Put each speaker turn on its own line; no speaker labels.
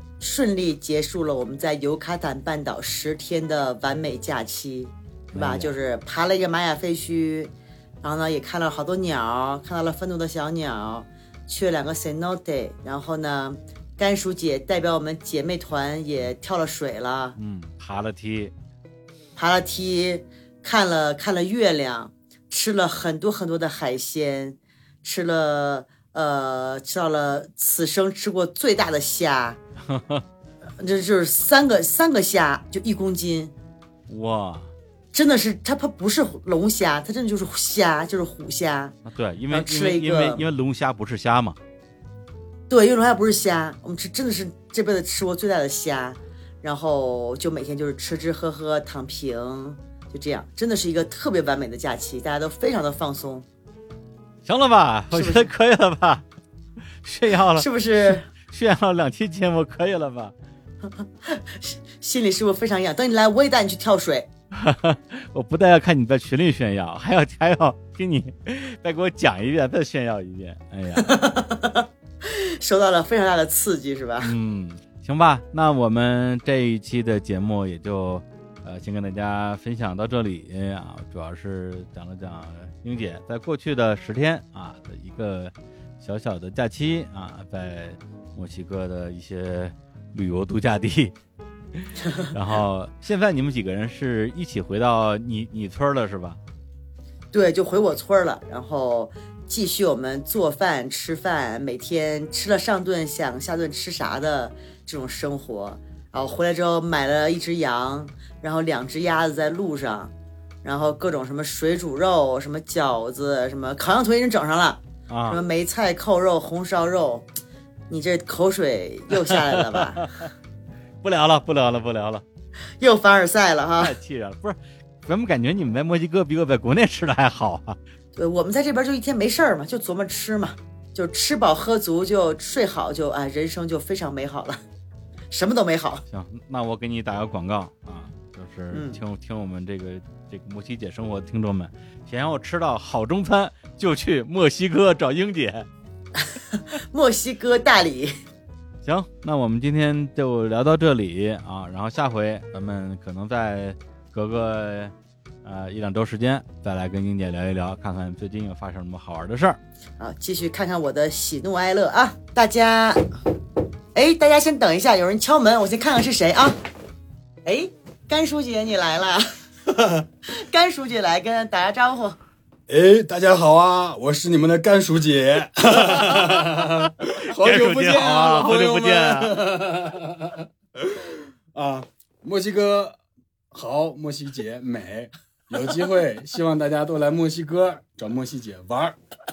顺利结束了我们在尤卡坦半岛十天的完美假期。是吧？就是爬了一个玛雅废墟，然后呢，也看了好多鸟，看到了愤怒的小鸟，去了两个 cenote，然后呢，甘薯姐代表我们姐妹团也跳了水了，
嗯，爬了梯，
爬了梯，看了看了月亮，吃了很多很多的海鲜，吃了呃，吃到了此生吃过最大的虾，这就是三个三个虾就一公斤，
哇！
真的是，它它不是龙虾，它真的就是虾，就是虎虾。
啊，对，因为因为因为因为龙虾不是虾嘛。
对，因为龙虾不是虾，我们吃真的是这辈子吃过最大的虾，然后就每天就是吃吃喝喝躺平，就这样，真的是一个特别完美的假期，大家都非常的放松。
行了吧？我觉得可以了吧？炫耀了，
是不是？
炫耀了两期节目，可以了吧？
心里是不是非常痒？等你来，我也带你去跳水。
我不但要看你在群里炫耀，还要还要听你再给我讲一遍，再炫耀一遍。哎呀，
受到了非常大的刺激，是吧？
嗯，行吧，那我们这一期的节目也就呃先跟大家分享到这里啊，主要是讲了讲英姐在过去的十天啊的一个小小的假期啊，在墨西哥的一些旅游度假地。然后现在你们几个人是一起回到你你村了是吧？
对，就回我村了，然后继续我们做饭吃饭，每天吃了上顿想下顿吃啥的这种生活。然后回来之后买了一只羊，然后两只鸭子在路上，然后各种什么水煮肉、什么饺子、什么烤羊腿已经整上了啊，什么梅菜扣肉、红烧肉，你这口水又下来了吧？
不聊了，不聊了，不聊了，
又凡尔赛了哈！
太气人了，不是？怎么感觉你们在墨西哥比我在国内吃的还好啊？
对，我们在这边就一天没事儿嘛，就琢磨吃嘛，就吃饱喝足，就睡好，就啊，人生就非常美好了，什么都美好。
行，那我给你打个广告啊，就是
嗯
听、听我们这个这个墨西姐生活的听众们，想要吃到好中餐，就去墨西哥找英姐。
墨西哥大理，
行，那我们今天就聊到这里啊，然后下回咱们可能再隔个呃一两周时间，再来跟英姐聊一聊，看看最近又发生什么好玩的事儿。
啊，继续看看我的喜怒哀乐啊！大家，哎，大家先等一下，有人敲门，我先看看是谁啊。哎，甘书记你来了，甘书记来跟打个招呼。
哎，大家好啊，我是你们的甘叔 姐，好久不见
啊好久不见
啊啊！墨西哥好，墨西姐美，有机会希望大家都来墨西哥找墨西姐玩儿。